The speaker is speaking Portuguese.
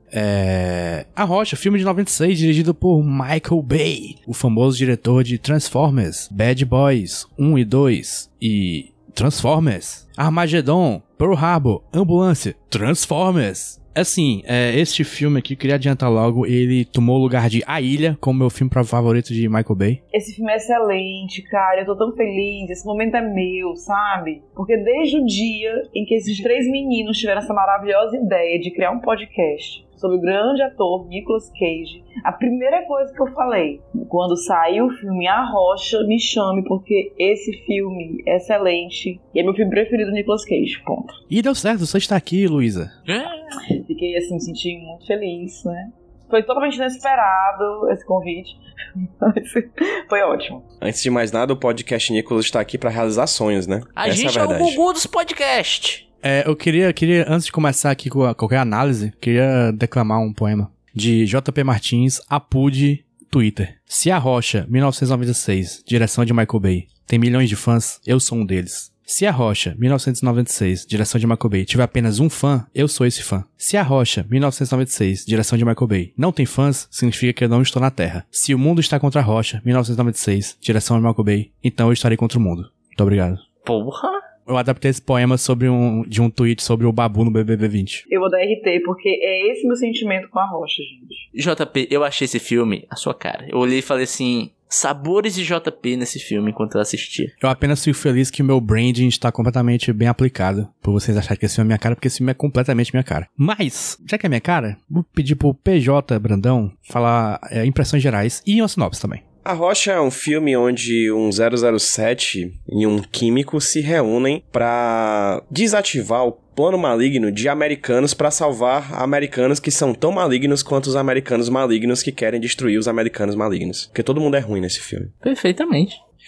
É... A Rocha, filme de 96, dirigido por Michael Bay, o famoso diretor de Transformers, Bad Boys 1 e 2 e Transformers, Armageddon, Pearl Harbor, Ambulância, Transformers. Assim, é, este filme aqui, queria adiantar logo, ele tomou o lugar de A Ilha como meu filme favorito de Michael Bay. Esse filme é excelente, cara. Eu tô tão feliz. Esse momento é meu, sabe? Porque desde o dia em que esses três meninos tiveram essa maravilhosa ideia de criar um podcast sobre o grande ator Nicolas Cage, a primeira coisa que eu falei, quando saiu o filme A Rocha, me chame, porque esse filme é excelente e é meu filme preferido do Nicolas Cage. Ponto. E deu certo, você está aqui, Luísa. Fiquei assim, me senti muito feliz, né? Foi totalmente inesperado esse convite. Mas Foi ótimo. Antes de mais nada, o podcast Nicolas está aqui para realizar sonhos, né? A Essa gente é é, a o verdade. Gugu dos podcasts. É, eu queria, queria, antes de começar aqui com qualquer análise, queria declamar um poema de JP Martins, Apude, Twitter. Se a Rocha, 1996, direção de Michael Bay, tem milhões de fãs, eu sou um deles. Se a Rocha, 1996, direção de Michael Bay, tiver apenas um fã, eu sou esse fã. Se a Rocha, 1996, direção de Michael Bay, não tem fãs, significa que eu não estou na Terra. Se o mundo está contra a Rocha, 1996, direção de Michael Bay, então eu estarei contra o mundo. Muito obrigado. Porra. Eu adaptei esse poema sobre um, de um tweet sobre o Babu no BBB 20. Eu vou dar RT, porque é esse meu sentimento com a Rocha, gente. JP, eu achei esse filme a sua cara. Eu olhei e falei assim: sabores de JP nesse filme enquanto eu assistia. Eu apenas fico feliz que o meu branding está completamente bem aplicado. Por vocês acharem que esse filme é minha cara, porque esse filme é completamente minha cara. Mas, já que é minha cara, vou pedir pro PJ Brandão falar é, impressões gerais e uma sinopse também. A Rocha é um filme onde um 007 e um químico se reúnem pra desativar o plano maligno de americanos pra salvar americanos que são tão malignos quanto os americanos malignos que querem destruir os americanos malignos. Porque todo mundo é ruim nesse filme. Perfeitamente.